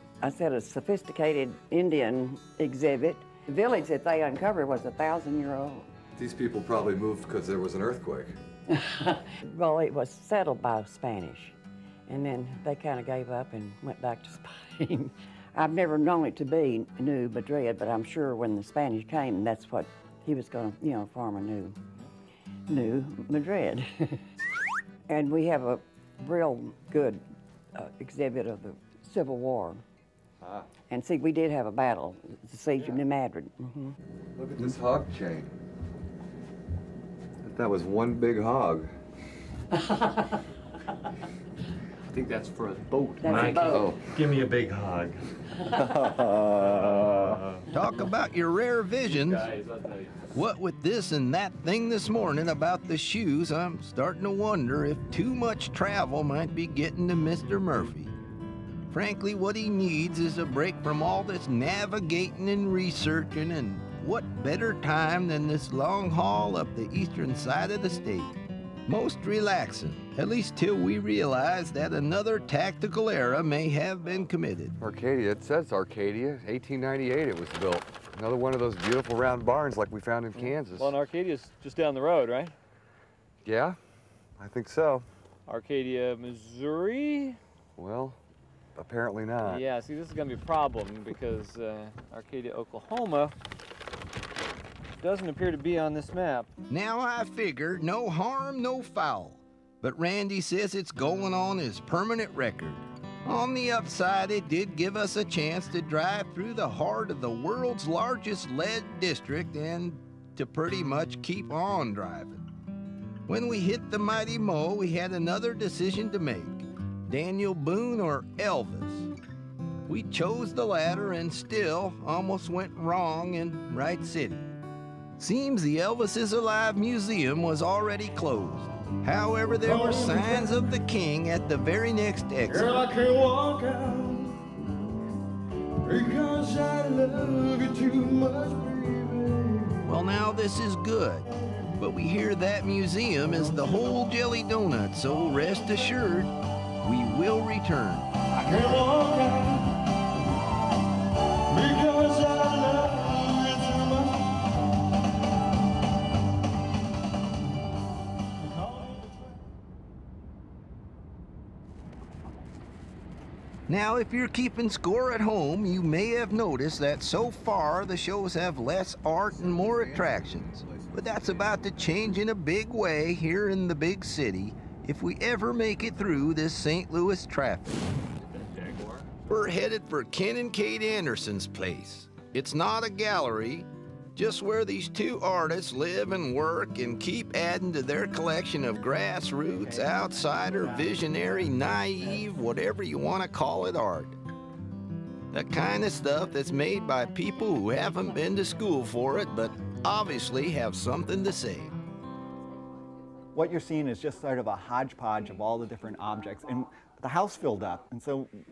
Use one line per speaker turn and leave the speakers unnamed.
I said a sophisticated Indian exhibit. The village that they uncovered was a thousand year old.
These people probably moved because there was an earthquake.
Well, it was settled by Spanish, and then they kind of gave up and went back to Spain. I've never known it to be New Madrid, but I'm sure when the Spanish came, that's what he was going to, you know, form a new, New Madrid. and we have a real good uh, exhibit of the Civil War.
Ah.
And see, we did have a battle, the Siege of New Madrid. hmm
Look at this hog chain. That was one big hog.
I think that's for a boat.
That's a
Mike.
boat. Oh.
Give me a big hug.
Talk about your rare visions.
Guys, I'll tell you.
What with this and that thing this morning about the shoes, I'm starting to wonder if too much travel might be getting to Mr. Murphy. Frankly, what he needs is a break from all this navigating and researching, and what better time than this long haul up the eastern side of the state? Most relaxing, at least till we realize that another tactical era may have been committed.
Arcadia, it says Arcadia. 1898 it was built. Another one of those beautiful round barns like we found in Kansas.
Well, and Arcadia's just down the road, right?
yeah, I think so.
Arcadia, Missouri.
Well, apparently not.
Yeah, see, this is going to be a problem because uh, Arcadia, Oklahoma doesn't appear to be on this map.
Now I figure no harm, no foul. But Randy says it's going on his permanent record. On the upside, it did give us a chance to drive through the heart of the world's largest lead district and to pretty much keep on driving. When we hit the mighty Mo, we had another decision to make Daniel Boone or Elvis. We chose the latter and still almost went wrong in Wright City. Seems the Elvis is Alive Museum was already closed. However, there were signs of the king at the very next exit.
Girl, I can't walk out because I love you too much, baby.
Well, now this is good. But we hear that museum is the whole jelly donut, so rest assured, we will return.
I can't walk out because I love
Now, if you're keeping score at home, you may have noticed that so far the shows have less art and more attractions. But that's about to change in a big way here in the big city if we ever make it through this St. Louis traffic. We're headed for Ken and Kate Anderson's place. It's not a gallery, just where these two artists live and work and keep adding to their collection of grassroots, outsider, visionary, naive, whatever you want to call it art. The kind of stuff that's made by people who haven't been to school for it, but obviously have something to say.
what you're seeing is just sort of a hodgepodge of all the different objects and the house filled up and so